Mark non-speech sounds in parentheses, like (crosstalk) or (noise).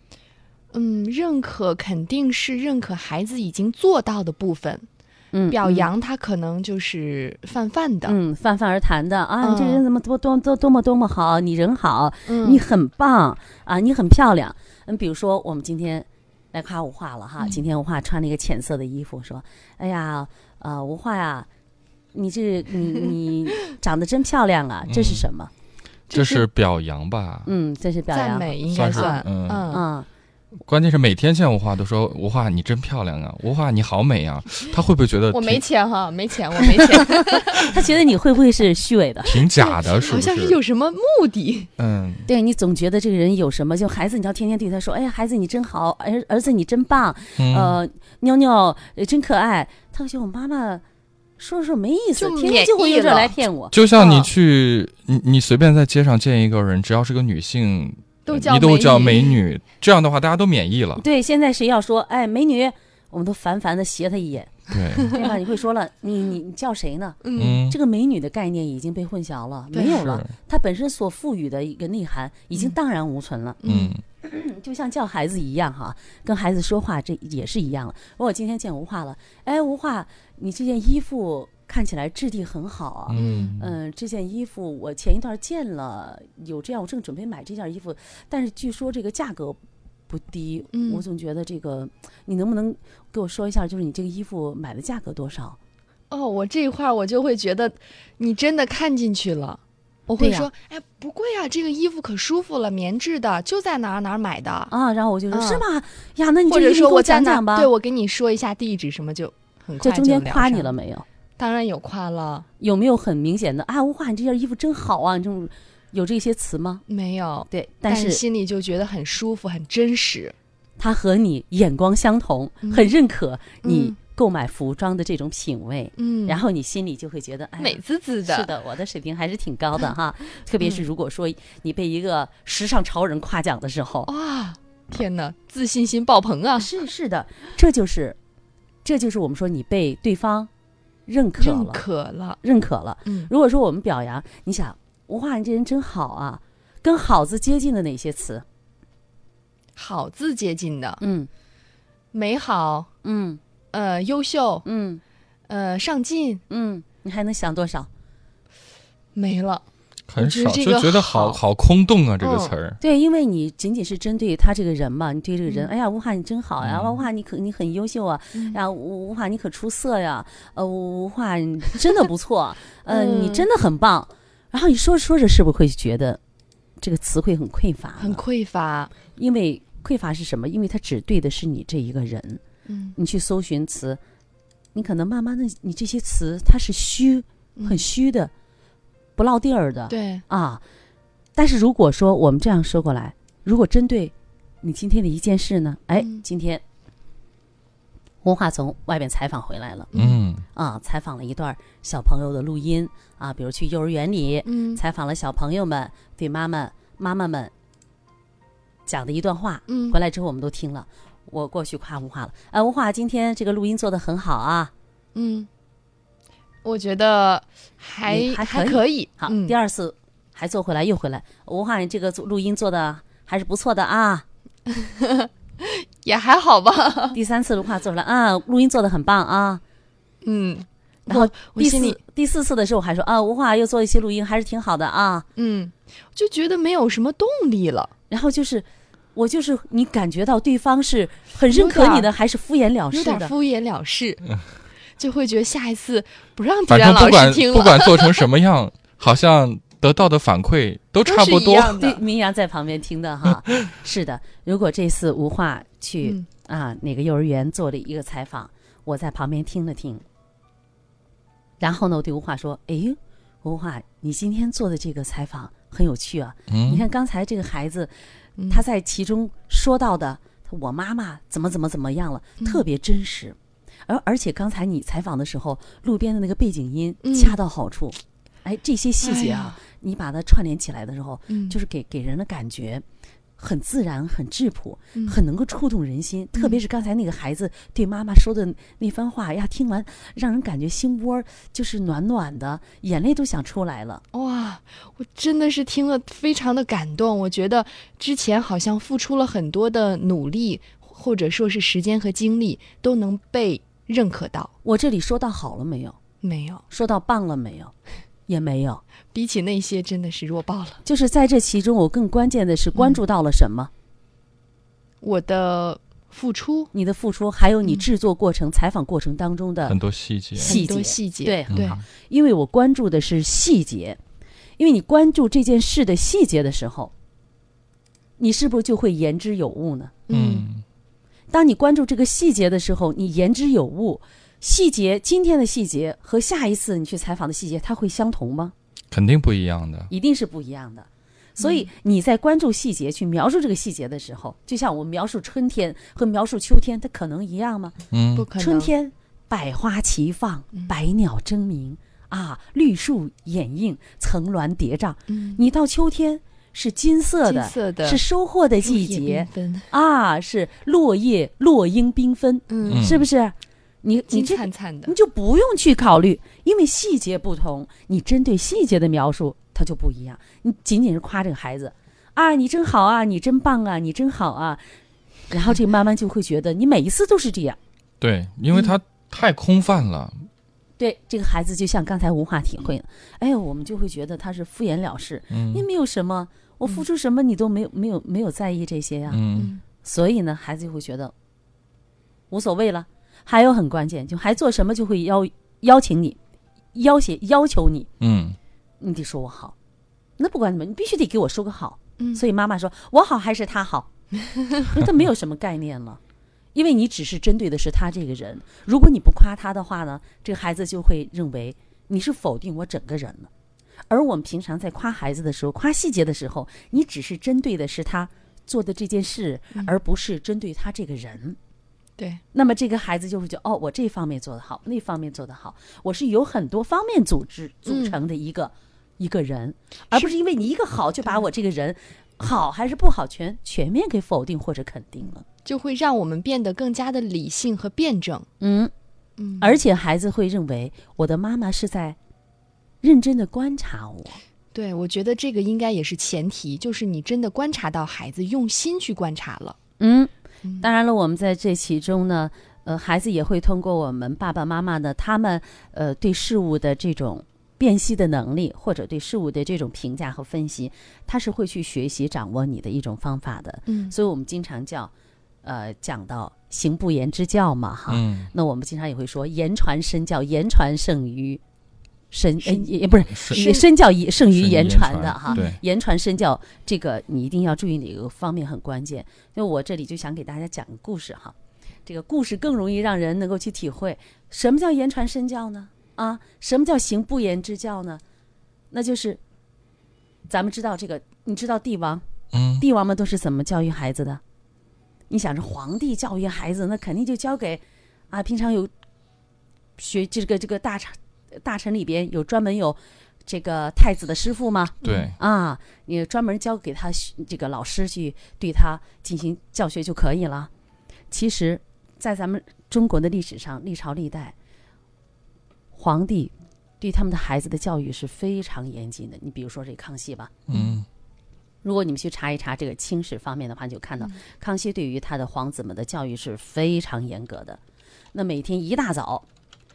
嗯，认可肯定是认可孩子已经做到的部分，嗯表。扬他可能就是泛泛的。嗯，泛泛而谈的啊，嗯你这个人怎么多多多多么多么好，你人好，嗯你很棒啊，你很漂亮。嗯，比如说我们今天来夸吴化了哈，今天吴化穿了一个浅色的衣服，说：“哎呀，呃，吴化呀，你这你你长得真漂亮啊！”这是什么？这是表扬吧？嗯，这是表赞扬。美应该算是嗯嗯嗯，关键是每天见吴化都说吴化你真漂亮啊，吴化你好美啊，他会不会觉得我没挺钱哈，没钱， (laughs) (laughs) 我没钱，他觉得你会不会是虚伪的？挺假 (laughs) 的？是好不像是有什么目的。嗯，对你总觉得这个人有什么？就孩子，你要天天对他说：“哎呀，孩子你真好，儿儿子你真棒，嗯呃，妞妞呃真可爱。”他会觉得我妈妈说着说着没意思就，天天免就会疫用这了来骗我。就像你嗯去，你你随便在街上见一个人，只要是个女性，都呃叫你都美叫女美女，这样的话大家都免疫了。对，现在谁要说哎美女，我们都烦烦的斜他一眼，对，对吧？你会说了，你你你叫谁呢？嗯，这个美女的概念已经被混淆了，对没有是了，它本身所赋予的一个内涵已经荡然无存了。嗯，就像叫孩子一样哈，跟孩子说话这也是一样了。我今天见吴化了，哎，吴化，你这件衣服看起来质地很好啊。嗯嗯，这件衣服我前一段见了，有这样，我正准备买这件衣服，但是据说这个价格不低，嗯我总觉得这个，你能不能给我说一下，就是你这个衣服买的价格多少？哦，我这一块儿我就会觉得你真的看进去了。我会对呀说，哎，不贵啊，这个衣服可舒服了，棉质的，就在哪儿哪儿买的，啊，然后我就说、嗯是吗？呀，那你或这个衣服者说给我在讲哪讲儿，吧。对我给你说一下地址什么就很这快中间聊夸你上了，没有？当然有夸了，有没有很明显的啊？吴化，你这件衣服真好啊！你这种有这些词吗？没有，对，但但是心里就觉得很舒服，很真实。他和你眼光相同，嗯很认可你嗯购买服装的这种品味，嗯，然后你心里就会觉得，哎呀，美滋滋是的，我的水平还是挺高 (laughs) 的哈。特别嗯是如果说你被一个时尚潮人夸奖的时候，哇，天哪，自信心爆棚 (laughs) 啊！是是的，这就是，这就是我们说你被对方认可认了，可了，认可了。嗯如果说我们表扬，你想吴化你这人真好啊，跟好字接近的哪些词？好字接近的，嗯美好，嗯呃，优秀，嗯呃，上进，嗯，你还能想多少？没了。很觉少，得这个就觉得好好好空洞啊，这个嗯词儿。对，因为你仅仅是针对他这个人嘛，你对这个人，嗯哎呀，吴华你真好呀，哇，吴华你可你很优秀啊，嗯呀，吴吴华你可出色呀，呃，吴吴华你真的不 (laughs) 错，呃，你嗯真的很棒。然后你说着说着，是不是会觉得这个词汇很匮乏？很，匮乏。因为匮乏是什么？因为它只对的是你这一个人。嗯，你去搜寻词，你可能慢慢的，你这些词它是虚，很虚的，不落地儿的。嗯对，啊。但是如果说我们这样说过来，如果针对你今天的一件事呢，哎，嗯今天文化从外边采访回来了嗯啊，采访了一段小朋友的录音啊，比如去幼儿园里嗯采访了小朋友们对妈妈妈妈们讲的一段话，嗯回来之后我们都听了。我过去夸文化了，哎，文化今天这个录音做的很好啊，嗯，我觉得还也还可以可以。好，嗯第二次还做回来又回来，文化你这个做录音做的还是不错的啊，也还好吧。第三次的话做出来啊，录音做的很棒啊。 (laughs) 嗯，然然后后第心里四第四次的时候我还说啊，吴华又做一些录音，还是挺好的啊。嗯，就觉得没有什么动力了。然后就是我就是你感觉到对方是很认可你有点的，还哦是敷衍了有事点的？嗯敷衍了事， (laughs) 就会觉得下一次不让迪反然正老不管师听不了，管做成什么样，好像得到的反馈都都差是不一多。样对， (laughs) 的。明阳在旁边听的 (laughs) 哈。是的，如果这次吴华去、嗯啊哪个幼儿园做了一个采访，我在旁边听了听。然后呢，我对吴华说：“哎，吴华，你今天做的这个采访很有趣啊！你嗯看刚才这个孩子嗯他在其中说到的，我妈妈怎么怎么怎么样了，嗯特别真实。而而且刚才你采访的时候，路边的那个背景音嗯恰到好处，哎，这些细节啊，你把它串联起来的时候，嗯就是给给人的感觉。很自然，很质朴，嗯很能够触动人心。特别是刚才那个孩子对妈妈说的那番话呀，听完让人感觉心窝儿就是暖暖的，眼泪都想出来了。哇，我真的是听了非常的感动。我觉得之前好像付出了很多的努力，或者说是时间和精力，都能被认可到。我这里说到好了没有？没有，说到棒了没有？也没有，比起那些真的是弱爆了。就是在这其中，我更关键的是嗯关注到了什么？我的付出你的付出，还有你嗯制作过程、采访过程当中的很，多细节，细很节多细节，对对嗯，因为我关注的是细节，因为你关注这件事的细节的时候，你是不是就会言之有物呢？嗯当你关注这个细节的时候，你言之有物，细节今天的细节和下一次你去采访的细节，它会相同吗？肯定不一样的。一定是不一样的。所以你在关注细节、去描述这个细节的时候，就像我们描述春天和描述秋天，它可能一样吗？嗯不可能。嗯春天百花齐放，百鸟争鸣啊，绿树掩映，层峦叠嶂。嗯，你到秋天是金色金的，色的是收获的落季叶节缤纷，啊，是落叶落英缤纷，嗯，是不是？你你金这个灿灿的你，就不用去考虑，因为细节不同，你针对细节的描述它就不一样。你仅仅是夸这个孩子啊，你真好啊，你真棒啊，你真好啊，然后这慢慢就会觉得你每一次都是这样。对，因为它嗯太空泛了。对这个孩子，就像刚才无话体会了，哎，我们就会觉得他是敷衍了事，嗯也没有什么，我付出什么你都没有没有没有在意这些呀、嗯，所以呢，孩子就会觉得无所谓了。还有很关键，就还做什么就会邀邀请你，要挟要求你，嗯，你得说我好。那不管怎么，你必须得给我说个好。嗯所以妈妈说我好还是他好， (laughs) 因为他没有什么概念了，因为你只是针对的是他这个人。如果你不夸他的话呢，这个孩子就会认为你是否定我整个人了。而我们平常在夸孩子的时候，夸细节的时候，你只是针对的是他做的这件事，而不是针对他这个人。对，那么这个孩子就会觉得，哦，我这方面做得好，那方面做得好，我是有很多方面组织组嗯成的一个、一个人，而不是因为你一个好就把我这个人好还是不好全全面给否定或者肯定了。就会让我们变得更加的理性和辩证。嗯，嗯，而且孩子会认为我的妈妈是在认真的观察我。对，我觉得这个应该也是前提，就是你真的观察到孩子，用心去观察了。嗯嗯，当然了，我们在这其中呢，呃，孩子也会通过我们爸爸妈妈的他们呃对事物的这种辨析的能力，或者对事物的这种评价和分析，他是会去学习掌握你的一种方法的。嗯所以我们经常叫，呃，讲到行不言之教嘛，哈。嗯，那我们经常也会说言传身教，言传胜于身，呃，身也也不是是也身教也胜于是言传的哈。对，言传身教这个你一定要注意哪个方面很关键。就我这里就想给大家讲个故事哈，这个故事更容易让人能够去体会什么叫言传身教呢？啊，什么叫行不言之教呢？那就是咱们知道这个，你知道帝王嗯，帝王们都是怎么教育孩子的？你想着皇帝教育孩子，那肯定就交给啊，平常有学这个这个大臣大臣里边有专门有这个太子的师傅吗？对，啊，你专门交给他学这个老师去对他进行教学就可以了。其实，在咱们中国的历史上，历朝历代皇帝对他们的孩子的教育是非常严谨的。你比如说这康熙吧，嗯，如果你们去查一查这个清史方面的话，你就看到康熙对于他的皇子们的教育是非常严格的。那每天一大早，